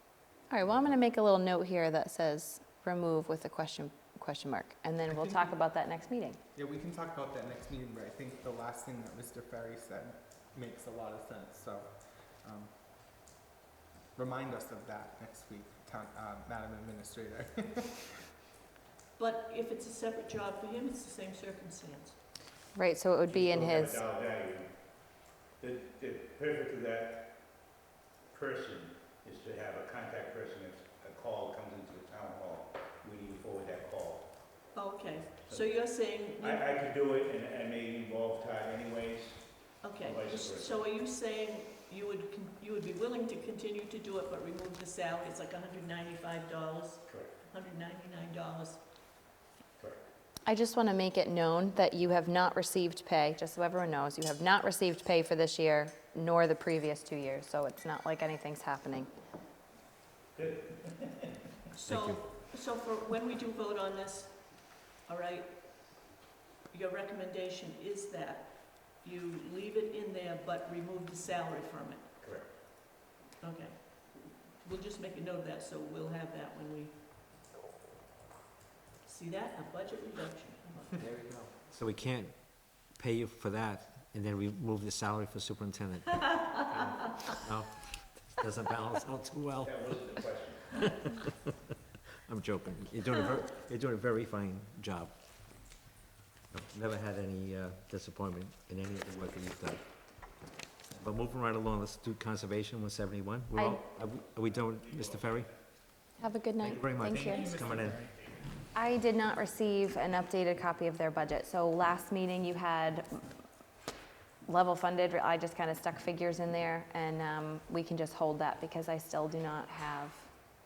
All right, well, I'm gonna make a little note here that says remove with a question, question mark, and then we'll talk about that next meeting. Yeah, we can talk about that next meeting, but I think the last thing that Mr. Ferry said makes a lot of sense, so, um, remind us of that next week, town, uh, Madam Administrator. But if it's a separate job for him, it's the same circumstance. Right, so it would be in Don't have a his. dollar value. The, the purpose of that person is to have a contact person if a call comes into the town hall, we need to forward that call. Okay, so you're saying, we- I, I could do it and I may involve Todd anyways, okay, Vice versa. so are you saying you would, con- you would be willing to continue to do it, but remove the salary, it's like hundred ninety-five dollars, correct, hundred ninety-nine dollars? correct. I just want to make it known that you have not received pay, just so everyone knows, you have not received pay for this year, nor the previous two years, so it's not like anything's happening. So, you. so for, when we do vote on this, all right, your recommendation is that you leave it in there, but remove the salary from it? Correct. Okay. We'll just make a note of that, so we'll have that when we see that, a budget reduction. There we go. So we can't pay you for that, and then remove the salary for superintendent. No, doesn't balance out too well. That wasn't the question. I'm joking. You're doing a very, you're doing a very fine job. Never had any uh, disappointment in any of the work that you've done. But moving right along, let's do conservation, one seventy-one. We're I- all, are we- are we done, Mr. Ferry? Have a good night. Thank you very much. Thank you. Thanks for coming in. I did not receive an updated copy of their budget, so last meeting you had level funded, I just kind of stuck figures in there, and um, we can just hold that, because I still do not have